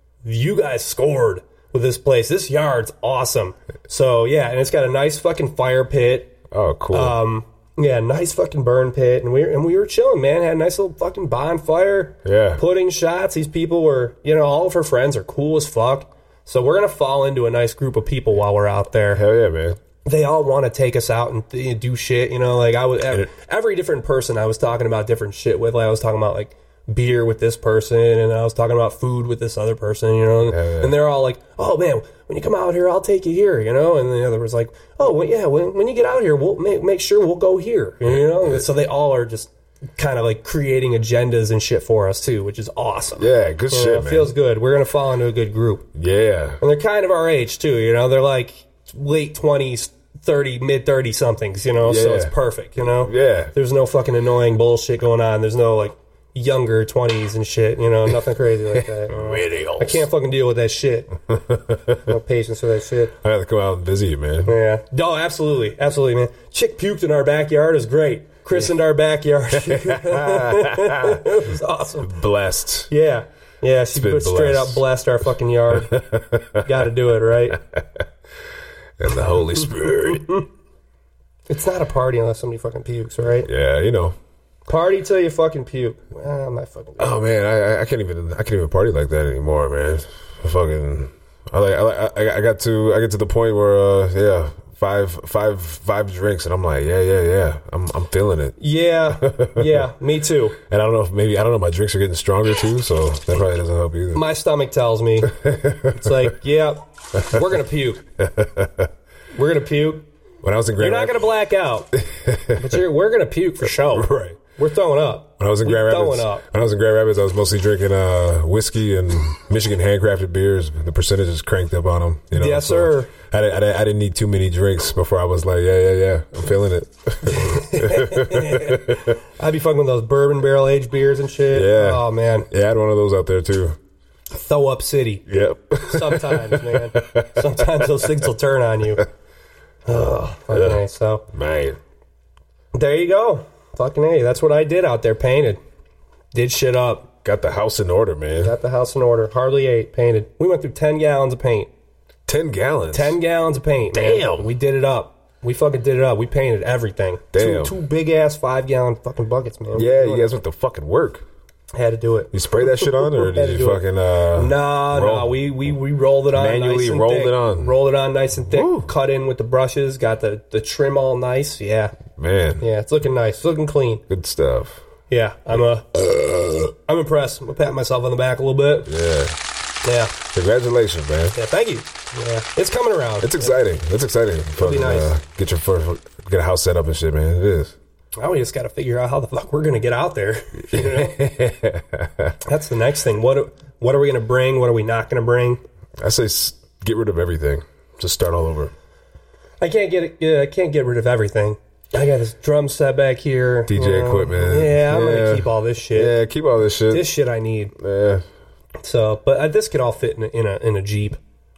you guys scored with this place. This yard's awesome. So yeah, and it's got a nice fucking fire pit. Oh, cool. Um, yeah, nice fucking burn pit, and we were, and we were chilling, man. Had a nice little fucking bonfire. Yeah. pudding shots. These people were, you know, all of her friends are cool as fuck. So we're gonna fall into a nice group of people while we're out there. Hell yeah, man. they all want to take us out and th- do shit. You know, like I was every, every different person I was talking about different shit with. Like I was talking about like beer with this person, and I was talking about food with this other person. You know, yeah. and they're all like, "Oh man, when you come out here, I'll take you here." You know, and the other was like, "Oh well, yeah, when, when you get out here, we'll make make sure we'll go here." You know, so they all are just kind of like creating agendas and shit for us too, which is awesome. Yeah, good You know, shit, it man. feels good. We're gonna fall into a good group. yeah, And they're kind of our age too, you know. They're like late twenties, thirty, mid thirty somethings, you know. So Yeah. it's perfect, you know. Yeah. There's no fucking annoying bullshit going on. There's no like younger twenties and shit, you know. Nothing crazy like that. you know. Millennials. I can't fucking deal with that shit. no patience for that shit. I gotta come out and visit you, man. Yeah. No, absolutely, absolutely, man. Chick puked in our backyard is great. Christened our backyard. it was awesome. Blessed. Yeah. Yeah, she been put straight blessed. up blessed our fucking yard. Got to do it, right? And the Holy Spirit. It's not a party unless somebody fucking pukes, right? yeah, you know. Party till you fucking puke. Well, I'm not fucking. Oh man, I- I, I can't even I can't even party like that anymore, man. I fucking, I like I, like- I I got to I get to the point where uh yeah five five five drinks and I'm like yeah yeah yeah I'm I'm feeling it Yeah, yeah, me too. and I don't know if maybe I don't know my drinks are getting stronger too so that probably doesn't help either. My stomach tells me it's like, yeah, we're gonna puke. We're gonna puke. When I was in Grand You're not gonna black out, but you're, we're gonna puke for sure. Right. We're throwing up. When I was in We Grand throwing Rapids, up. when I was in Grand Rapids, I was mostly drinking uh, whiskey and Michigan handcrafted beers. The percentages cranked up on them. You know, Yes, so sir. I, di- I, di- I didn't need too many drinks before I was like, yeah, yeah, yeah, I'm feeling it. I'd be fucking with those bourbon barrel aged beers and shit. Yeah. Oh man, yeah, I had one of those out there too. throw up city. Yep. Sometimes, man. Sometimes those things will turn on you. Oh, okay, so Man. There you go. Fucking A. That's what I did out there. Painted. Did shit up. Got the house in order, man. Got the house in order. Hardly ate. Painted. We went through 10 gallons of paint. 10 gallons. 10 gallons of paint. man. Damn. We did it up. We fucking did it up. We painted everything. Damn. Two, two big ass five gallon fucking buckets, man. Yeah, you guys went to fucking work. Had to do it. You spray that shit on, or Had to did you do it. fucking uh? No, no, roll? we, we we rolled it on Manually nice and rolled thick. it on. rolled it on nice and thick. Woo. Cut in with the brushes. Got the, the trim all nice. Yeah, man, yeah, it's looking nice. It's looking clean. good stuff. Yeah, I'm a. I'm impressed. I'm gonna pat myself on the back a little bit. Yeah, Yeah, congratulations, man. yeah. Thank you. Yeah, it's coming around. It's exciting. It's exciting. Fucking, nice. uh, get your first, get a house set up and shit, man. It is. now we just got to figure out how the fuck we're gonna get out there. You know? That's the next thing. What what are we gonna bring? What are we not gonna bring? I say s- get rid of everything. Just start all over. I can't get it. Yeah, I can't get rid of everything. I got this drum set back here. Uh, DJ equipment. Yeah, I'm Yeah. gonna keep all this shit. Yeah, keep all this shit. This shit I need. yeah, So, but uh, this could all fit in a, in a in a jeep.